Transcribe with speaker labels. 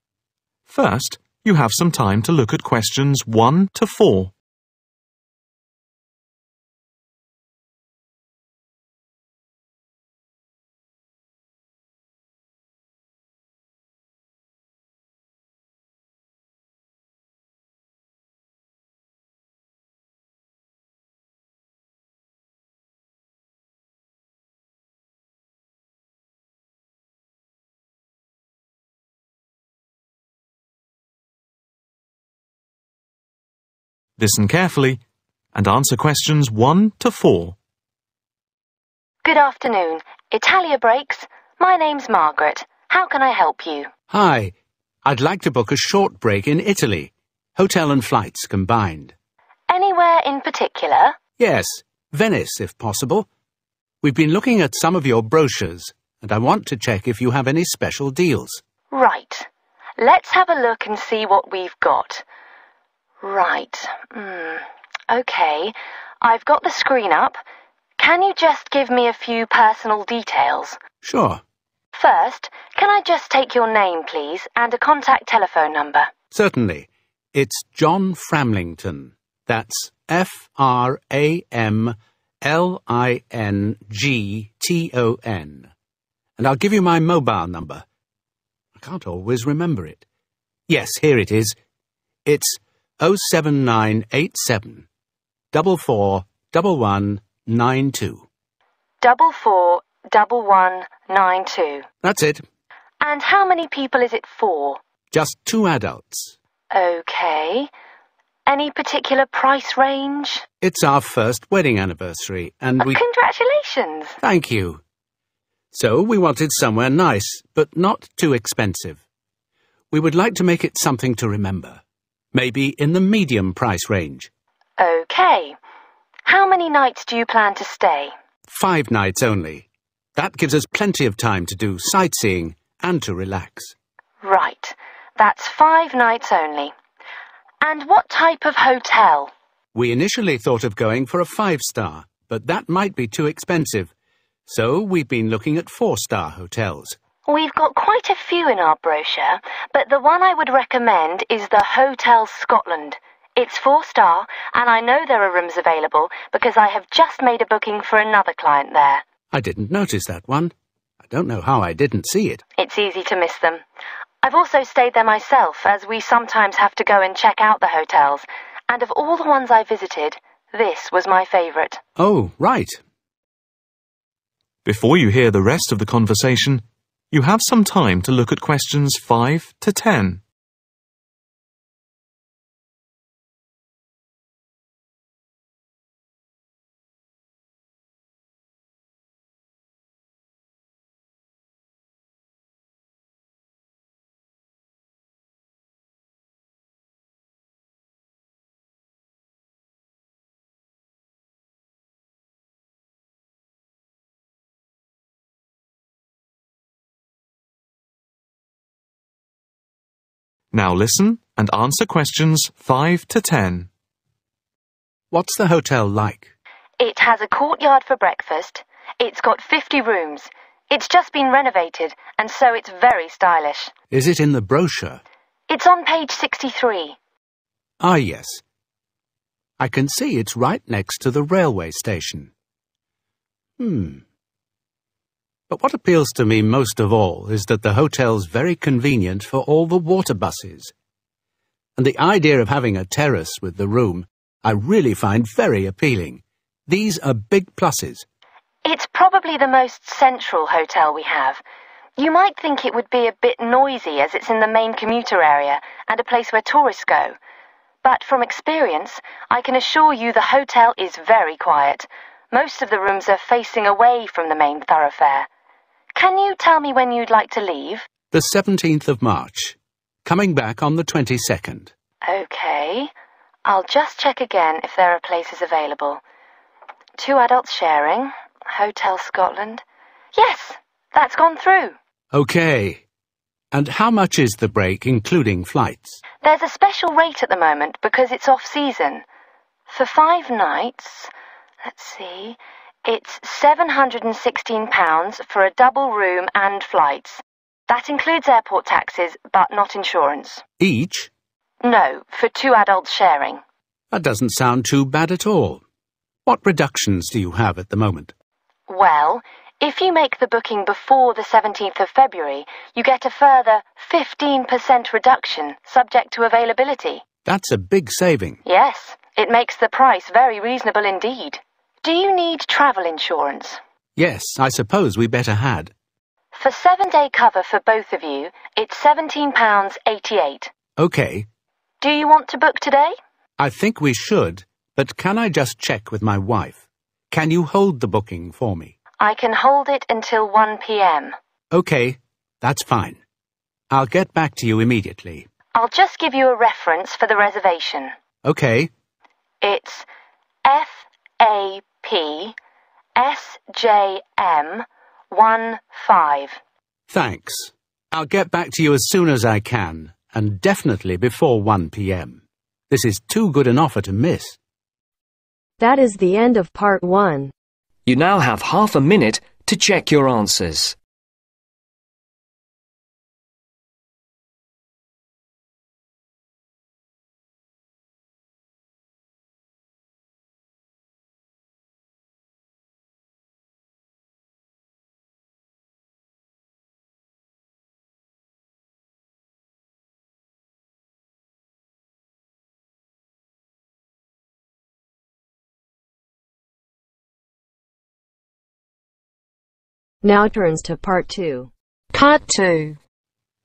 Speaker 1: First, you have some time to look at questions 1 to 4. Listen carefully and answer questions 1 to 4.
Speaker 2: Good afternoon. Italia Breaks. My name's Margaret. How can I help you?
Speaker 3: Hi. I'd like to book a short break in Italy. Hotel and flights combined.
Speaker 2: Anywhere in particular?
Speaker 3: Yes, Venice if possible. We've been looking at some of your brochures and I want to check if you have any special deals.
Speaker 2: Right. Let's have a look and see what we've got. Right. Mm. Okay. I've got the screen up. Can you just give me a few personal details?
Speaker 3: Sure.
Speaker 2: First, can I just take your name, please, and a contact telephone number?
Speaker 3: Certainly. It's John Framlington. That's F R A M L I N G T O N. And I'll give you my mobile number. I can't always remember it. Yes, here it is. It's 07987 double four double one nine two.
Speaker 2: Double four double one nine two.
Speaker 3: That's it.
Speaker 2: And how many people is it for?
Speaker 3: Just two adults.
Speaker 2: Okay. Any particular price range?
Speaker 3: It's our first wedding anniversary, and uh, we.
Speaker 2: Congratulations.
Speaker 3: Thank you. So we wanted somewhere nice, but not too expensive. We would like to make it something to remember. Maybe in the medium price range.
Speaker 2: Okay. How many nights do you plan to stay?
Speaker 3: Five nights only. That gives us plenty of time to do sightseeing and to relax.
Speaker 2: Right. That's five nights only. And what type of hotel?
Speaker 3: We initially thought of going for a five-star, but that might be too expensive. So we've been looking at four-star hotels.
Speaker 2: We've got quite a few in our brochure, but the one I would recommend is the Hotel Scotland. It's four star, and I know there are rooms available because I have just made a booking for another client there.
Speaker 3: I didn't notice that one. I don't know how I didn't see it.
Speaker 2: It's easy to miss them. I've also stayed there myself, as we sometimes have to go and check out the hotels, and of all the ones I visited, this was my favourite.
Speaker 3: Oh, right.
Speaker 1: Before you hear the rest of the conversation, you have some time to look at questions 5 to 10. Now listen and answer questions 5 to 10.
Speaker 3: What's the hotel like?
Speaker 2: It has a courtyard for breakfast. It's got 50 rooms. It's just been renovated, and so it's very stylish.
Speaker 3: Is it in the brochure?
Speaker 2: It's on page 63.
Speaker 3: Ah, yes. I can see it's right next to the railway station. Hmm. But what appeals to me most of all is that the hotel's very convenient for all the water buses. And the idea of having a terrace with the room I really find very appealing. These are big pluses.
Speaker 2: It's probably the most central hotel we have. You might think it would be a bit noisy as it's in the main commuter area and a place where tourists go. But from experience, I can assure you the hotel is very quiet. Most of the rooms are facing away from the main thoroughfare. Can you tell me when you'd like to leave?
Speaker 3: The 17th of March. Coming back on the 22nd.
Speaker 2: Okay. I'll just check again if there are places available. Two adults sharing. Hotel Scotland. Yes, that's gone through.
Speaker 3: Okay. And how much is the break, including flights?
Speaker 2: There's a special rate at the moment because it's off season. For five nights, let's see, It's £716 for a double room and flights. That includes airport taxes, but not insurance.
Speaker 3: Each?
Speaker 2: No, for two adults sharing.
Speaker 3: That doesn't sound too bad at all. What reductions do you have at the moment?
Speaker 2: Well, if you make the booking before the 17th of February, you get a further 15% reduction, subject to availability.
Speaker 3: That's a big saving.
Speaker 2: Yes, it makes the price very reasonable indeed. Do you need travel insurance?
Speaker 3: Yes, I suppose we better had.
Speaker 2: For seven day cover for both of you, it's £17.88.
Speaker 3: OK,
Speaker 2: Do you want to book today?
Speaker 3: I think we should, but can I just check with my wife? Can you hold the booking for me?
Speaker 2: I can hold it until 1 pm.
Speaker 3: OK, that's fine. I'll get back to you immediately.
Speaker 2: I'll just give you a reference for the reservation.
Speaker 3: OK,
Speaker 2: It's F A P S J M 1 5.
Speaker 3: thanks. I'll get back to you as soon as I can, and definitely before 1 p.m. This is too good an offer to miss.
Speaker 4: That is the end of part one.
Speaker 5: You now have half a minute to check your answers.
Speaker 4: Now turns to part two.
Speaker 6: Part 2.